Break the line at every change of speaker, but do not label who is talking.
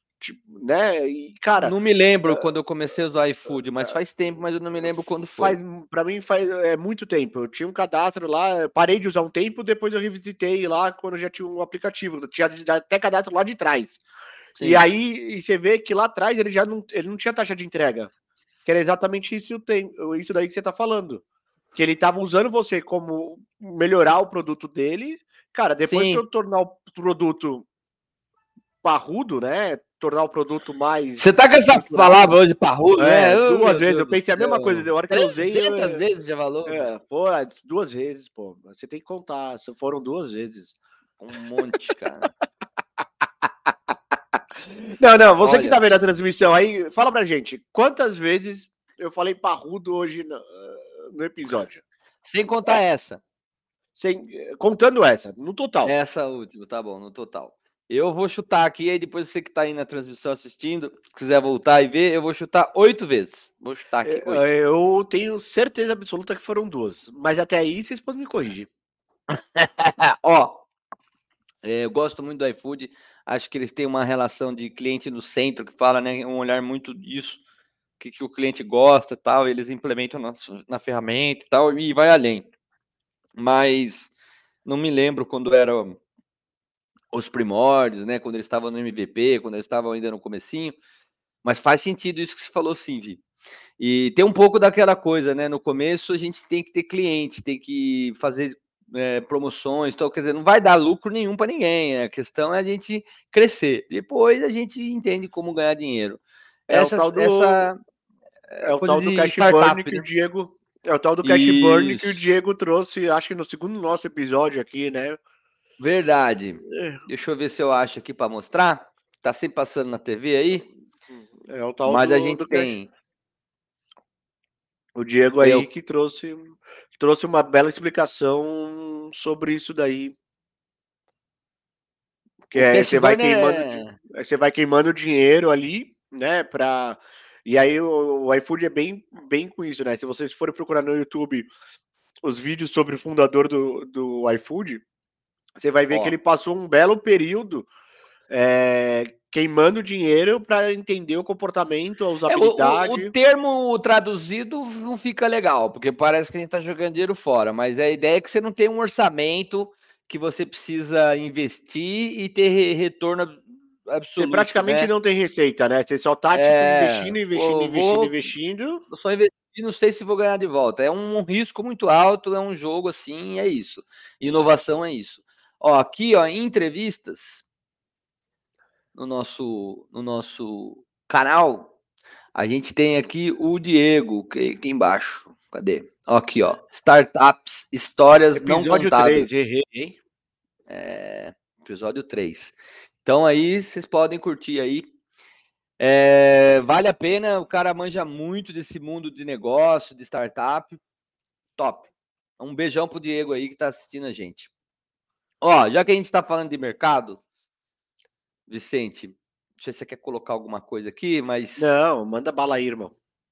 Tipo, né? E, cara,
não me lembro quando eu comecei a usar iFood, mas faz tempo, mas eu não me lembro quando foi.
faz, pra mim faz é muito tempo. Eu tinha um cadastro lá, parei de usar um tempo, depois eu revisitei lá quando já tinha um aplicativo. Eu Tinha até cadastro lá de trás.
Sim.
E aí e você vê que lá atrás ele já não, ele não tinha taxa de entrega. Que era exatamente isso, isso daí que você tá falando. Que ele tava usando você como melhorar o produto dele. Cara, depois
Sim.
que eu tornar o produto parrudo, né? Tornar o produto mais.
Você tá com essa palavra hoje, parrudo,
É,
né?
Duas
meu
vezes.
Deus
Eu pensei a mesma
céu.
coisa. Da hora que eu usei. eu-
300 vezes já falou?
É, pô, duas vezes, pô. Você tem que contar. se Foram duas vezes.
Um monte, cara.
Não, não, você que
Olha.
tá vendo a transmissão aí, fala pra gente, quantas vezes eu falei parrudo hoje no, no episódio?
Sem contar essa.
Sem, contando essa, no total.
Essa última, tá bom, no total. Eu vou chutar aqui, aí depois você que tá aí na transmissão assistindo, quiser voltar e ver, eu vou chutar oito vezes. Vou chutar aqui.
É, Eu tenho certeza absoluta que foram duas. Mas até aí vocês podem me corrigir.
Ó, é, eu gosto muito do iFood. Acho que eles têm uma relação de cliente no centro que fala, né? Um olhar muito disso, que, que o cliente gosta e tal. Eles implementam na, na ferramenta e tal, e vai além. Mas não me lembro quando eram os primórdios, né? Quando eles estavam no MVP, quando eles estavam ainda no comecinho. Mas faz sentido isso que você falou, sim, Vi. E tem um pouco daquela coisa, né? No começo a gente tem que ter cliente, tem que fazer é, promoções, então, quer dizer, não vai dar lucro nenhum para ninguém. né? A questão é a gente crescer. Depois a gente entende como ganhar dinheiro.
É o
Essa,
tal do-
essa
É o tal do cash
startup,
burn que
né?
o Diego. É o tal do cash burn que o
Isso.
Diego trouxe, acho que no segundo nosso episódio aqui, né?
Verdade.
É,
Deixa eu ver se eu acho aqui para mostrar. Tá sempre passando na TV aí,
É o tal
mas
do,
a gente tem.
O Diego aí
Eu-
que trouxe, trouxe uma bela explicação sobre isso daí. Que
o
é,
cash
você vai queimando,
é-
você vai queimando dinheiro ali, né, pra... E aí o, o iFood é bem, bem com isso, né? Se vocês forem procurar no YouTube os vídeos sobre o fundador do, do iFood, você vai ver
Ó.
que ele passou um belo período é, queimando dinheiro para entender o comportamento, a
É, o-
usabilidade.
o, o termo traduzido não fica legal, porque parece que a gente está jogando dinheiro fora, mas a ideia é que você não tem um orçamento que você precisa investir e ter re- retorno ab-
Você
absoluto.
praticamente
né?
não tem receita, né? Você só tá, tipo,
É,
investindo, investindo,
vou-
investindo, investindo.
Eu só investi, não sei se vou ganhar de volta. É um risco muito alto, é um jogo assim, é isso. Inovação é isso. Ó, aqui, ó, em entrevistas no nosso no nosso canal, a gente tem aqui o Diego, que aqui embaixo. Cadê? Ó, aqui, ó. Startups, histórias não
Episódio
contadas.
3, errei, hein?
Episódio 3. Então aí vocês podem curtir aí. É, vale a pena, o cara manja muito desse mundo de negócio, de startup. Top. Um beijão pro Diego aí que tá assistindo a gente. Ó, já que a gente está falando de mercado, Vicente, não sei se você quer colocar alguma coisa aqui, mas.
Não, manda bala aí, irmão.